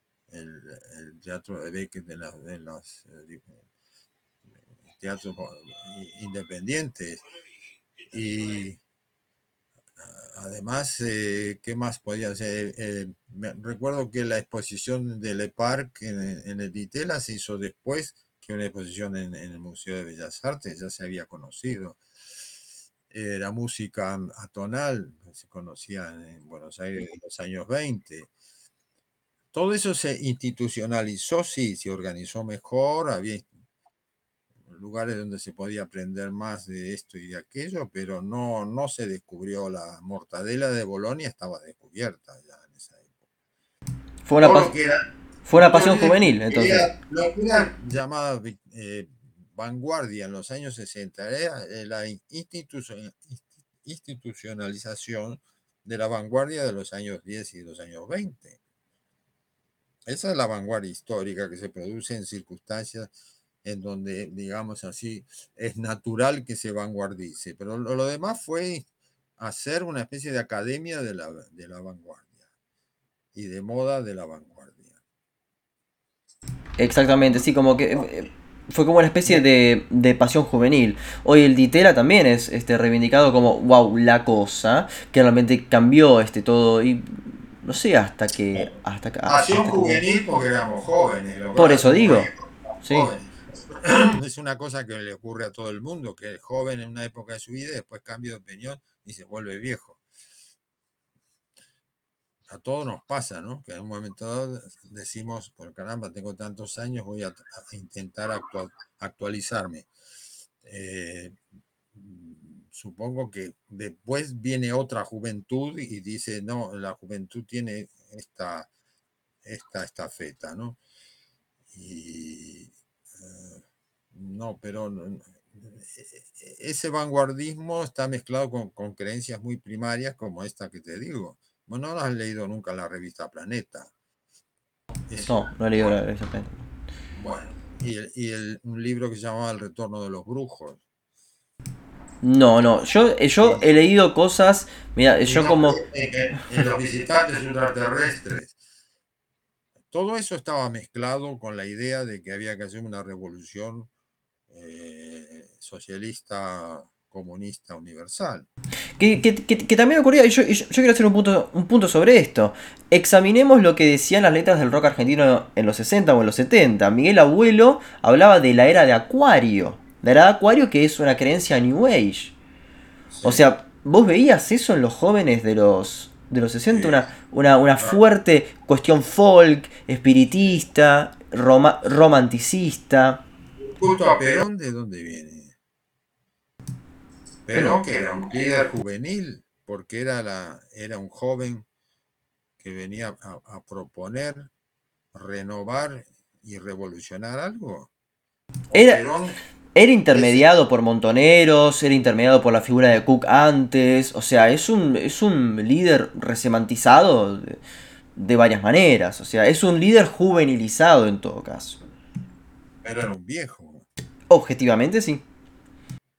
el, teatro de Beckett de, de los teatros independientes. Y además, eh, ¿qué más podía ser? Eh, recuerdo que la exposición de Le Parc en, el Ditela se hizo después que una exposición en, el Museo de Bellas Artes, ya se había conocido. Eh, la música atonal se conocía en Buenos Aires en los años 20. Todo eso se institucionalizó, sí, se organizó mejor, había lugares donde se podía aprender más de esto y de aquello, pero no, no se descubrió la mortadela de Bolonia, estaba descubierta ya en esa época. Fue una, fue una pasión juvenil, entonces. Lo que era llamada eh, vanguardia en los años 60 era eh, la institucionalización de la vanguardia de los años 10 y los años 20. Esa es la vanguardia histórica que se produce en circunstancias en donde, digamos así, es natural que se vanguardice, pero lo, demás fue hacer una especie de academia de la, de la vanguardia y de moda de la vanguardia. Exactamente, sí, como que eh, fue como una especie de, de, pasión juvenil. Hoy el Ditela también es este, reivindicado como, wow, la cosa, que realmente cambió este todo y no sé hasta que... Hasta, pasión juvenil porque éramos jóvenes. Por eso digo. Sí. Es una cosa que le ocurre a todo el mundo, que es joven en una época de su vida y después cambia de opinión y se vuelve viejo. A todos nos pasa, ¿no? Que en un momento dado decimos, por caramba, tengo tantos años, voy a, intentar actualizarme. Eh, supongo que después viene otra juventud y dice, no, la juventud tiene esta, esta estafeta, ¿no? Y, no, pero ese vanguardismo está mezclado con, creencias muy primarias como esta que te digo. Bueno, no has leído nunca la revista Planeta. no, no he leído la revista Planeta. Bueno, y, un libro que se llamaba El retorno de los brujos. No, no, yo, yo he leído cosas, mira, yo como... En, los visitantes ultraterrestres. Todo eso estaba mezclado con la idea de que había que hacer una revolución eh, socialista comunista universal. Que, también ocurría, y yo, yo, quiero hacer un punto, un punto sobre esto. Examinemos lo que decían las letras del rock argentino en los 60 o en los 70. Miguel Abuelo hablaba de la era de Acuario. La era de Acuario que es una creencia New Age. O sea, vos veías eso en los jóvenes de los, de los 60, una, una, fuerte cuestión folk, espiritista, romanticista culto a Perón, ¿de dónde viene? Perón, que era un líder juvenil, porque era, la, era un joven que venía a, proponer, renovar y revolucionar algo. Era, era intermediado por Montoneros, era intermediado por la figura de Cook antes, o sea, es un, es un líder resemantizado de, de varias maneras, o sea, es un líder juvenilizado en todo caso. Pero era un viejo. Objetivamente sí.